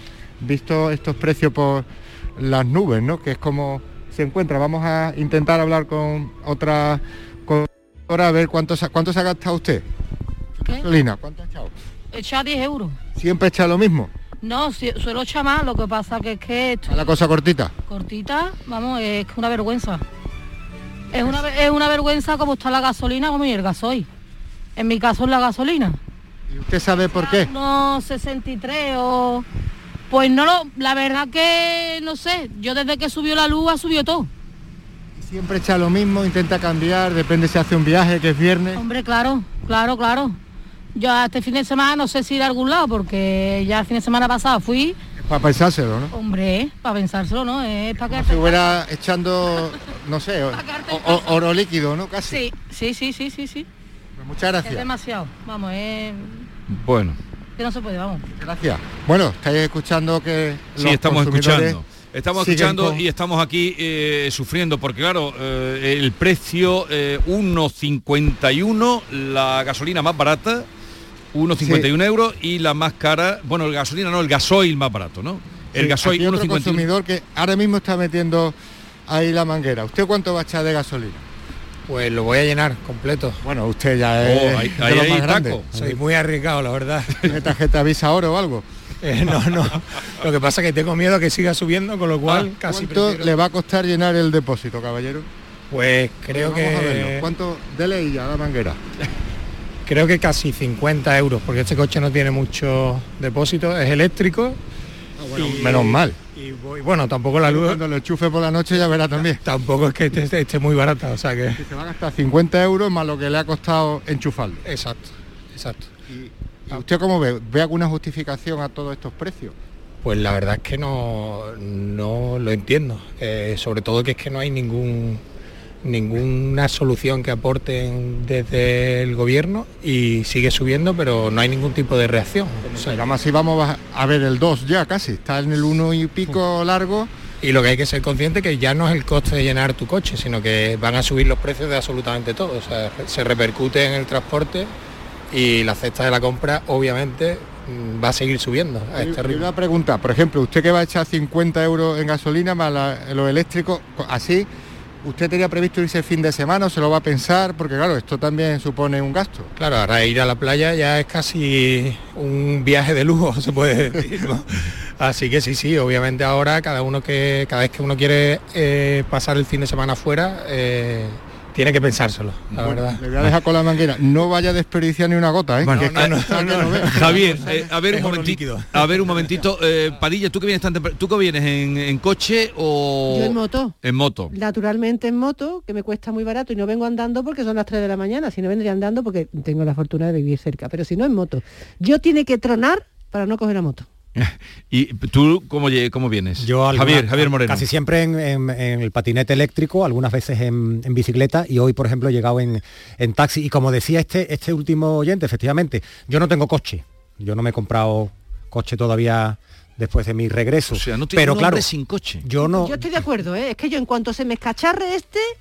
visto estos precios por las nubes, ¿no? Que es como se encuentra. Vamos a intentar hablar con otra consumidora a ver cuánto, cuánto se ha gastado usted. Gasolina, ¿cuánto ha echado? Echa 10 euros. Siempre echa lo mismo. No, si- suelo echar más, lo que pasa que es que esto- A la cosa cortita. cortita, vamos, es una vergüenza. Es una, es una vergüenza como está la gasolina como y el gasoil. En mi caso es la gasolina. ¿Y usted sabe por qué? No 63 o... Pues no lo... La verdad que, no sé, yo desde que subió la luz ha subido todo. Siempre echa lo mismo, intenta cambiar, depende si hace un viaje, que es viernes. Hombre, claro, claro, claro. Yo este fin de semana no sé si ir a algún lado porque ya el fin de semana pasado fui, Para pensárselo, ¿no? hombre, para pensárselo, ¿no? Es para que... Si fuera echando, no sé, o- o- oro líquido, ¿no? Casi. Sí, sí, sí, sí, sí, sí. Pues muchas Es gracias. demasiado. Vamos, es... Bueno. Que no se puede, vamos. Gracias. Bueno, estáis escuchando que Sí, estamos consumidores escuchando. Estamos escuchando con- y estamos aquí eh, sufriendo porque claro, eh, el precio eh, 1,51, la gasolina más barata, 1,51 euros y la más cara, bueno, el gasolina no, el gasoil más barato, ¿no? El Sí, gasoil aquí otro 1,51. consumidor que ahora mismo está metiendo ahí la manguera. ¿Usted cuánto va a echar de gasolina? Pues lo voy a llenar completo. Bueno, usted ya es Oh, ahí- de ahí los hay más grandes. taco. Soy muy arriesgado, la verdad. ¿Tiene tarjeta Visa Oro o algo? Eh, no, no. Lo que pasa es que tengo miedo a que siga subiendo, con lo cual Ah, casi ¿Cuánto prefiero- le va a costar llenar el depósito, caballero? Pues creo Vamos a que verlo. ¿Cuánto? Dele y ya la manguera. creo que casi 50 euros, porque este coche no tiene mucho depósito, es eléctrico. y- menos mal. Y bueno, tampoco la luz. Cuando lo enchufe por la noche ya verá también. Tampoco es que esté, esté muy barata, o sea que. Se va a gastar 50 euros más lo que le ha costado enchufarlo. Exacto. Exacto. ¿Y usted cómo ve? ¿Ve alguna justificación a todos estos precios? Pues la verdad es que no, no lo entiendo. Eh, sobre todo que es que no hay ningún ninguna solución que aporten desde el gobierno y sigue subiendo, pero no hay ningún tipo de reacción. O sea, además si vamos a- ver el 2 ya casi, está en el 1 y pico largo. Y lo que hay que ser consciente que ya no es el coste de llenar tu coche, sino que van a subir los precios de absolutamente todo. O sea, se repercute en el transporte y la cesta de la compra obviamente mm, va a seguir subiendo a este Y ritmo. una pregunta, por ejemplo, usted que va a echar 50 euros en gasolina más la- los eléctricos, co- así, ¿usted tenía previsto irse el fin de semana o se lo va a pensar? Porque claro, esto también supone un gasto. Claro, ahora ir a la playa ya es casi un viaje de lujo, se puede decir. Así que sí, sí, obviamente ahora cada uno que cada vez que uno quiere eh, pasar el fin de semana fuera eh, tiene que pensárselo, la Bueno, verdad. Le voy a dejar con la manguera. No vaya a desperdiciar ni una gota, ¿eh? Bueno, Que es que eh, no. Javier, eh, a ver un momentito, líquido. a ver un momentito, eh, Padilla, tú que vienes tan tú que vienes en, en coche o Yo en moto. En moto. Naturalmente en moto, que me cuesta muy barato y no vengo andando porque son las 3 de la mañana, si no vendría andando porque tengo la fortuna de vivir cerca, pero si no en moto. Yo tiene que tronar para no coger la moto. ¿Y tú cómo, cómo vienes? Yo alguna- Javier, Javier Moreno. Casi siempre en, en- en el patinete eléctrico, algunas veces en, en bicicleta y hoy, por ejemplo, he llegado en, en taxi. Y como decía este, este último oyente, efectivamente, yo no tengo coche. Yo no me he comprado coche todavía después de mi regreso. no tiene Pero claro, sin coche. yo no... Yo estoy de acuerdo, ¿eh? es que yo en cuanto se me escacharre este,